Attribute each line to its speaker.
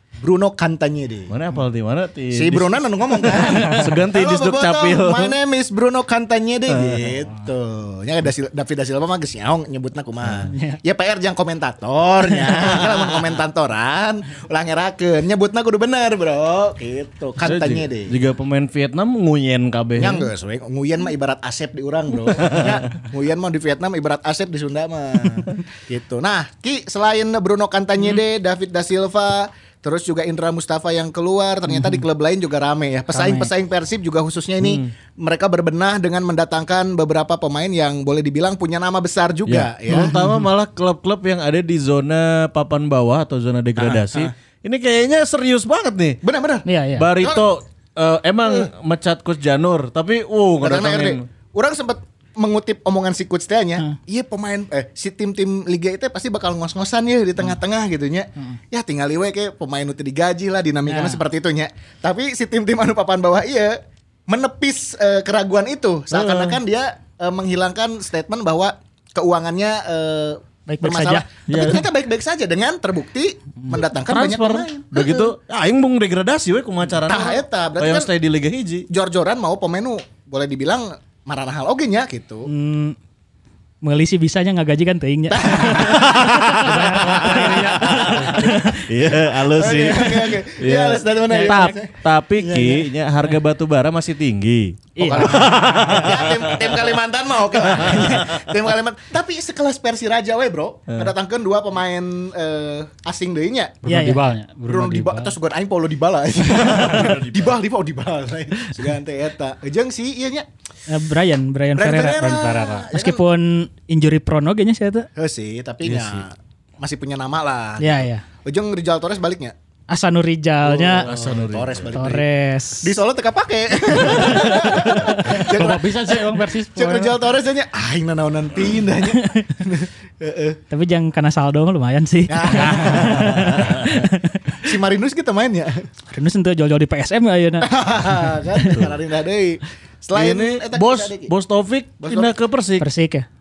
Speaker 1: Bruno Kantanye deh.
Speaker 2: Mana apal di mana ti?
Speaker 1: Si
Speaker 2: di-
Speaker 1: Bruno nanu ngomong kan.
Speaker 2: Segan ti
Speaker 1: Halo,
Speaker 2: Disduk
Speaker 1: Bobotoh,
Speaker 2: Capil.
Speaker 1: My name is Bruno Kantanye deh gitu. Nya da Sil- David da Silva mah geus nyaong nyebutna kumaha. Ya PR jang komentatornya. Kalau mau komentatoran ulah ngerakeun nyebutna kudu bener, Bro. Gitu.
Speaker 2: Saya
Speaker 1: Kantanye
Speaker 2: juga-
Speaker 1: deh.
Speaker 2: Juga pemain Vietnam nguyen kabeh.
Speaker 1: Nya geus we Iya, nguyen mah ibarat asep di urang, Bro. Nya nguyen mah di Vietnam ibarat asep di Sunda mah. gitu. Nah, Ki selain Bruno Kantanye deh, David da Silva, terus juga Indra Mustafa yang keluar, ternyata di klub lain juga rame ya. Pesaing-pesaing Persib juga khususnya ini mereka berbenah dengan mendatangkan beberapa pemain yang boleh dibilang punya nama besar juga ya.
Speaker 2: Terutama malah klub-klub yang ada di zona papan bawah atau zona degradasi.
Speaker 1: Ah,
Speaker 2: Ini kayaknya serius banget nih.
Speaker 1: Benar-benar.
Speaker 3: Iya, iya.
Speaker 1: Eh.
Speaker 2: Barito eh, emang mecat Kus Janur, tapi uh
Speaker 1: Datangnya RD.
Speaker 2: ngedatengin
Speaker 1: Orang sempat mengutip omongan si coach teh
Speaker 3: Hmm.
Speaker 1: nya, iya pemain eh si tim-tim liga itu pasti bakal ngos-ngosan ya di tengah-tengah
Speaker 3: Hmm.
Speaker 1: gitu nya. Ya tinggal iwe kayak pemain itu digaji lah dinamikanya
Speaker 4: Ya.
Speaker 1: seperti itu nya. Tapi si tim-tim anu papan bawah iya menepis eh, keraguan itu seakan-akan dia eh, menghilangkan statement bahwa keuangannya eh,
Speaker 3: Baik-baik
Speaker 1: bermasalah.
Speaker 3: saja. Ya.
Speaker 1: Tapi
Speaker 3: Hmm.
Speaker 2: Iya.
Speaker 1: ternyata baik-baik saja dengan terbukti mendatangkan Kan banyak
Speaker 3: Transfer.
Speaker 1: pemain. Eh.
Speaker 2: Udah gitu, aing mung degradasi we kumacarana.
Speaker 1: Tah, eta, berarti
Speaker 2: Hoyong
Speaker 1: kan-
Speaker 2: stay di Liga Hiji.
Speaker 1: Jor-joran mau pemain nu boleh dibilang marana hal oge nya gitu.
Speaker 3: Hmm, meuli sih bisanya nggak gaji kan teingnya.
Speaker 2: Iya, halus
Speaker 1: Oke,
Speaker 2: sih.
Speaker 1: oke, oke. Iya,
Speaker 2: Iya.
Speaker 1: halus dari mana ya?
Speaker 2: Tap- Tapi Ki, nya harga batu bara masih tinggi.
Speaker 3: Iya.
Speaker 1: ya, tim, tim Kalimantan mah oke lah. tim Kalimantan. Tapi sekelas Persiraja we, Bro. Kedatangkan dua pemain eh, asing deui nya.
Speaker 4: Bruno
Speaker 3: Iya, iya.
Speaker 4: Dybala-nya.
Speaker 1: Bruno Dybala terus gue aing Paulo Dybala. Dybala, Dybala, Dybala. Sugan teh eta. Jeung si ieu nya.
Speaker 3: Eh, Brian, Brian, Ferreira.
Speaker 4: Ferreira. Ferreira.
Speaker 3: Meskipun injury prone oge nya saya tuh.
Speaker 1: Heuh Eh, Iya sih, tapi nya masih punya nama lah.
Speaker 3: Ya ya.
Speaker 1: Ujung Rizal Torres baliknya.
Speaker 3: Asanu Rijalnya
Speaker 1: Oh, Torres balik.
Speaker 3: Torres.
Speaker 1: Di Solo teka pake.
Speaker 4: Bapak bisa sih emang Persis.
Speaker 1: Cek Rizal Torres nya aing nanaonan tindanya. Heeh.
Speaker 3: Tapi jangan karena saldo mah lumayan sih.
Speaker 1: Ya. si Marinus kita main ya.
Speaker 3: Renus itu jual-jual di PSM ya ayeuna.
Speaker 1: kan Kararinda deui. Selain eh,
Speaker 2: ini
Speaker 1: eta
Speaker 2: bos
Speaker 1: kita deui.
Speaker 2: bos Taufik
Speaker 1: Bos
Speaker 2: pindah ke Persik.
Speaker 3: Persik ya.